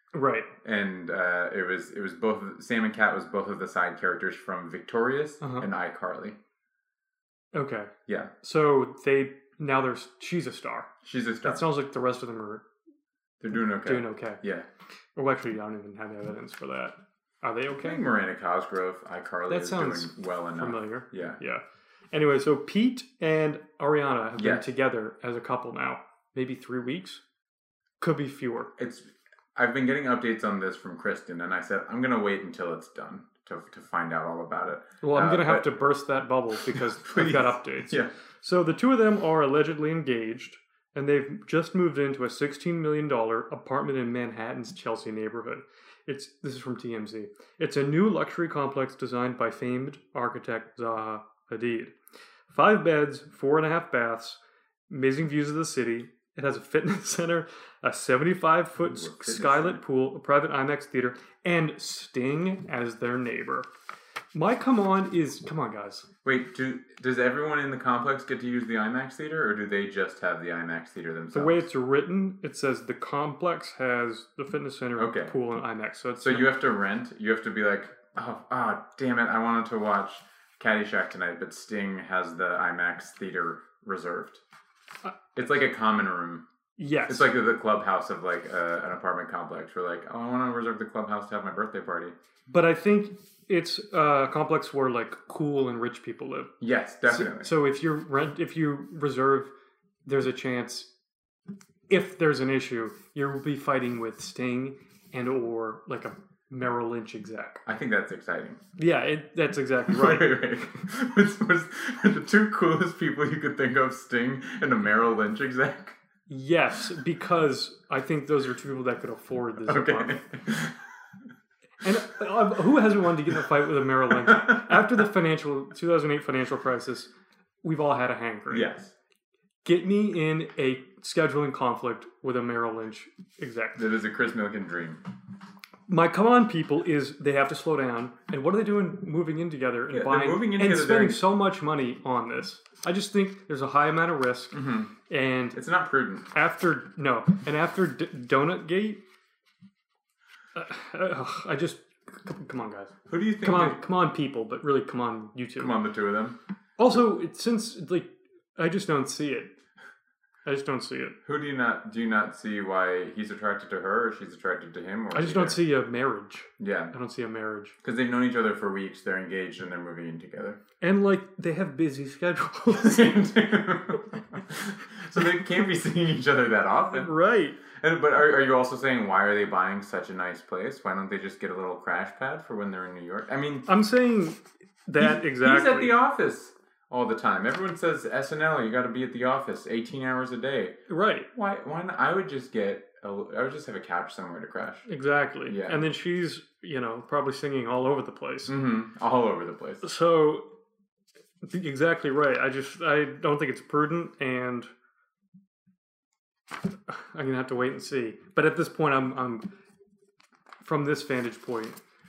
right. and uh, it was it was both Sam and Cat was both of the side characters from Victorious Uh-huh. and iCarly. Okay. Yeah, So they now there's she's a star. she's a star. It sounds like the rest of them are They're doing okay. doing okay. yeah, Well, actually, I don't even have evidence for that. Are they I okay? think Miranda Cosgrove, iCarly That is sounds doing well enough. Familiar. Yeah, Yeah. Anyway, so Pete and Ariana have Yes. been together as a couple now, maybe three weeks, could be fewer. it's. I've been getting updates on this from Kristen, and I said I'm gonna wait until it's done to to find out all about it. Well, I'm Uh, gonna have but- to burst that bubble because we've got updates. Yeah, So the two of them are allegedly engaged, and they've just moved into a $16 million apartment in Manhattan's Chelsea neighborhood. It's this is from TMZ. It's a new luxury complex designed by famed architect Zaha Hadid. Five beds, four and a half baths, amazing views of the city. It has a fitness center, a 75 Ooh, a foot fitness skylit center. pool, a private IMAX theater, and Sting as their neighbor. My come on is come on, guys. Wait, do, does everyone in the complex get to use the IMAX theater, or do they just have the IMAX theater themselves? The way it's written, it says the complex has the fitness center, Okay. pool, and IMAX. So it's so you have to rent. You have to be like, oh, ah, damn it! I wanted to watch Caddyshack tonight, but Sting has the IMAX theater reserved. Uh, It's like a common room. yes, It's like the clubhouse of like uh, an apartment complex. We're like, oh, I want to reserve the clubhouse to have my birthday party. but I think it's a complex where like cool and rich people live. Yes, definitely. So, so if you rent, if you reserve, there's a chance. If there's an issue, you'll be fighting with Sting and or like a Merrill Lynch exec. I think that's exciting. Yeah, it, that's exactly Right, right. right, right. It's- was- were the two coolest people you could think of, Sting and a Merrill Lynch exec. yes, because I think those are two people that could afford this apartment. Okay. And uh, who hasn't wanted to get in a fight with a Merrill Lynch? After the financial 2008 financial crisis, we've all had a hankering. yes, Get me in a scheduling conflict with a Merrill Lynch exec. that is a Chris Milken dream. My come on people is they have to slow down. And what are they doing moving in together and Yeah, they're buying moving in and together, spending they're- so much money on this? I just think there's a high amount of risk. Mhm. And It's not prudent. after no, and after D- Donut Gate, uh, ugh, I just come come on guys. Who do you think? Come on, did- come on, people! But really, come on, YouTube. come on, the two of them. Also, it, since like I just don't see it. I just don't see it. Who do you not do you not see why he's attracted to her or she's attracted to him? Or I just don't either? see a marriage. Yeah, I don't see a marriage. because they've known each other for weeks. They're engaged and they're moving in together. And like they have busy schedules. so they can't be seeing each other that often. right. And, but are, are you also saying why are they buying such a nice place? Why don't they just get a little crash pad for when they're in New York? I mean, I'm saying that he's- exactly. He's at the office all the time. Everyone says SNL. You got to be at the office, eighteen hours a day. right. Why? Why not? I would just get. A, I would just have a couch somewhere to crash. Exactly. Yeah. And then she's, you know, probably singing all over the place. Mm-hmm. All over the place. So exactly right. I just I don't think it's prudent and I'm gonna have to wait and see. But at this point I'm I'm from this vantage point